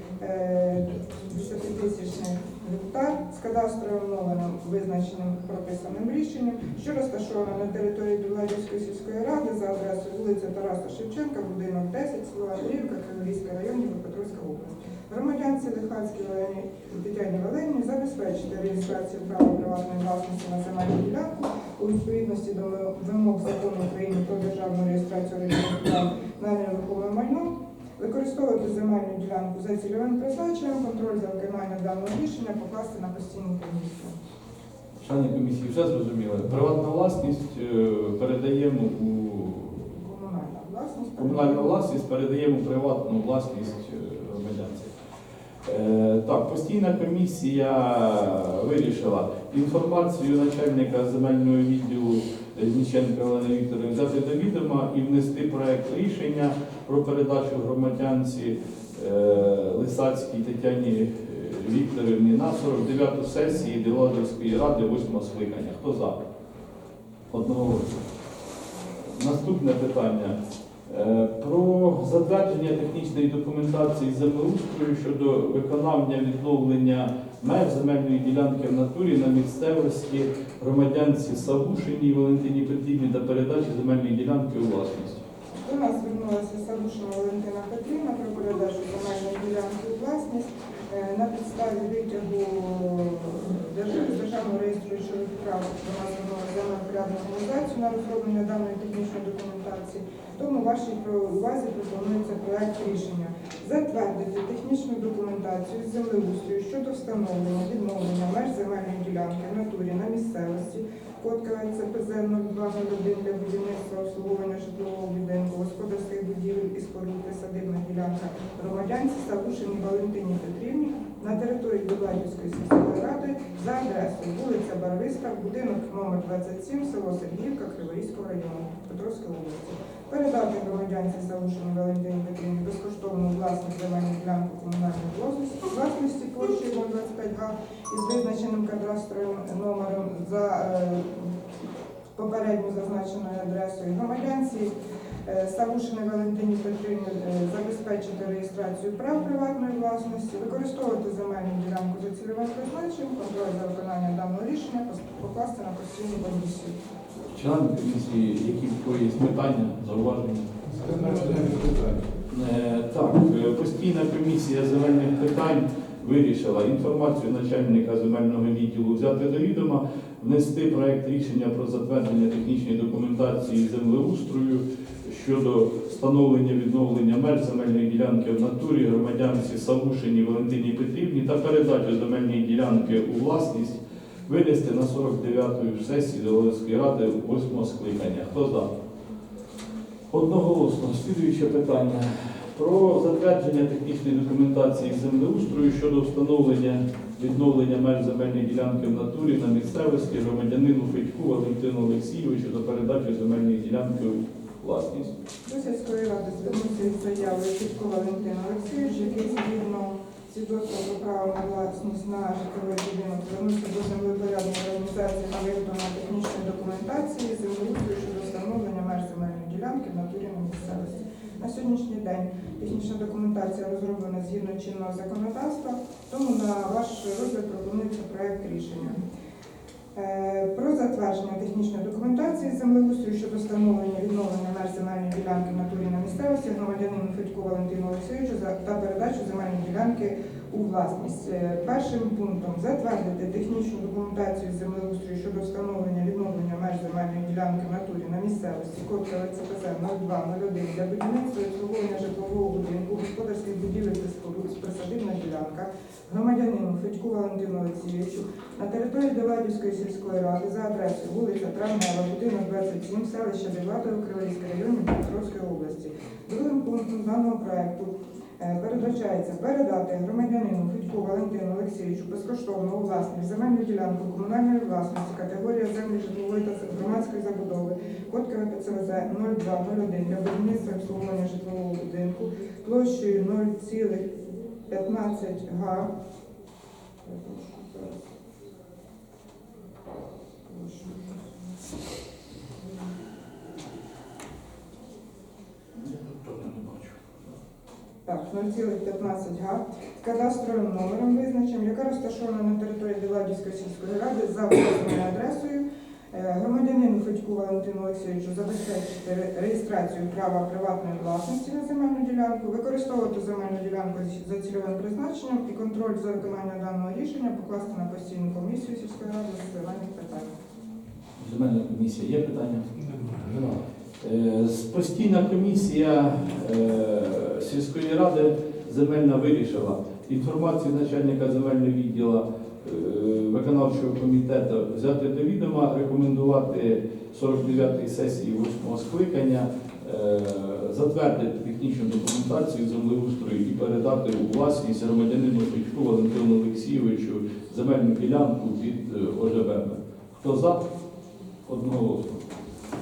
е, десятитисячних гектар з кадастровим номером, визначеним прописаним рішенням, що розташована на території Біладівської сільської ради за адресою вулиця Тараса Шевченка, будинок 10, село Андріївка, Кривійський район, Дніпропетровська область. Громадянці Лихацькій Олені Тетяні Валерівні забезпечити реєстрацію права приватної власності на земельну ділянку у відповідності до вимог закону України про державну реєстрацію речових на нерухоме майно, використовувати земельну ділянку за цільовим призначенням, контроль за виконанням даного рішення покласти на постійну комісію. Члени комісії все зрозуміли. Приватна власність е, передаємо у Комунальна власність. Комунальну власність передаємо у приватну власність е. Е, Так, постійна комісія вирішила інформацію начальника земельного відділу Дніченка Олени Вікторівни взяти до відома і внести проект рішення про передачу громадянці е, Лисацькій Тетяні е, Вікторівні на 49-ту сесії Деладовської ради 8 скликання. Хто за? Одного. Наступне питання. Е, Про затвердження технічної документації землеустрою щодо виконання відновлення меж земельної ділянки в натурі на місцевості громадянці Савушиній Валентині Петрівні та передачі земельної ділянки у власність. До нас звернулася Савушина Валентина Петрівна про передачу земельної ділянки у власність Е, на підставі витягу Держ- державного реєстру речових прав до нас звернулася землепорядну організацію на розроблення даної технічної документації. Тому вашій увазі пропонується проект рішення. Затвердити технічну документацію з землеустрою щодо встановлення відновлення меж земельної ділянки в натурі на місцевості. Коткова ЦПЗ 0201 для будівництва обслуговування житлового будинку, господарських будівель і споруд присадибна ділянка громадянці Савушині Валентині Петрівні на території Дубладівської сільської ради за адресою вулиця Барвиста, будинок номер 27, село Сергіївка, Криворізького району Петровської області. Передати громадянці Савушині Валентині Петрівні безкоштовну власність земельну ділянку комунальної власності площею 025 га із визначеним кадастровим номером за е, попередньо зазначеною адресою громадянці Савушини Валентині Петрівні е, забезпечити реєстрацію прав приватної власності, використовувати земельну ділянку за цільовим призначенням, контроль за виконанням даного рішення покласти на постійну комісію. Члени комісії, які є питання, зауваження? Е, Так, е, постійна комісія земельних питань вирішила інформацію начальника земельного відділу взяти до відома, внести проект рішення про затвердження технічної документації землеустрою щодо встановлення відновлення меж земельної ділянки в натурі громадянці Савушині Валентині Петрівні та передачу земельної ділянки у власність винести на 49-ю сесії Долинської ради 8 скликання. Хто за? Одноголосно. Слідуюче питання. Про затвердження технічної документації землеустрою щодо встановлення відновлення меж земельної ділянки в натурі на місцевості громадянину Федьку Валентину Олексійовичу за передачу земельної ділянки власність. До сільської ради звернувся із заявою Фідко Валентин Олексійович, який згідно свідоцтва про право на власність на житловий будинок звернувся до землепорядної організації на технічної документації землеустрою щодо встановлення меж земельної ділянки в натурі на місцевості. На сьогоднішній день технічна документація розроблена згідно чинного законодавства, тому на ваш розгляд пропонується проект рішення. Е, Про затвердження технічної документації землеустрою щодо встановлення відновлення меж земельної ділянки в натурі на місцевості громадянину Федько Валентину Олексійовичу та передачу земельної ділянки у власність. Е, Першим пунктом затвердити технічну документацію землеустрою щодо встановлення відновлення меж земельної ділянки в натурі на місцевості код КВЦПЗ 0201 для будівництва і обслуговування житлового будинку, господарських будівель та споруд, присадибна ділянка громадянину Федьку Валентину Олексійовичу на території Деладівської сільської ради за адресою вулиця Травнева, будинок 27, селище Девладове, Криворізький район Дніпропетровської області. Другим пунктом даного проекту передбачається передати громадянину Федьку Валентину Олексійовичу безкоштовно у власність земельну ділянку комунальної власності, категорія землі житлової та громадської забудови, код КВПЦВЗ 0201 для будівництва обслуговування житлового будинку площею 0,15 га. Так, 0,15 га з кадастровим номером визначенням, яка розташована на території Біладівської сільської ради за вказаною адресою. Е, Громадянину Федьку Валентину Олексійовичу забезпечити реєстрацію права приватної власності на земельну ділянку, використовувати земельну ділянку за цільовим призначенням і контроль за виконанням даного рішення покласти на постійну комісію сільської ради з земельних питань. Земельна комісія. Є питання? Нема. Е, Постійна комісія е, сільської ради земельна вирішила інформацію начальника земельного відділу е, виконавчого комітету взяти до відома, рекомендувати 49-ї сесії 8 скликання е, затвердити технічну документацію землеустрою і передати у власність громадянину Федьку Валентину Олексійовичу земельну ділянку під е, ОЖВ. Хто за? Одноголосно.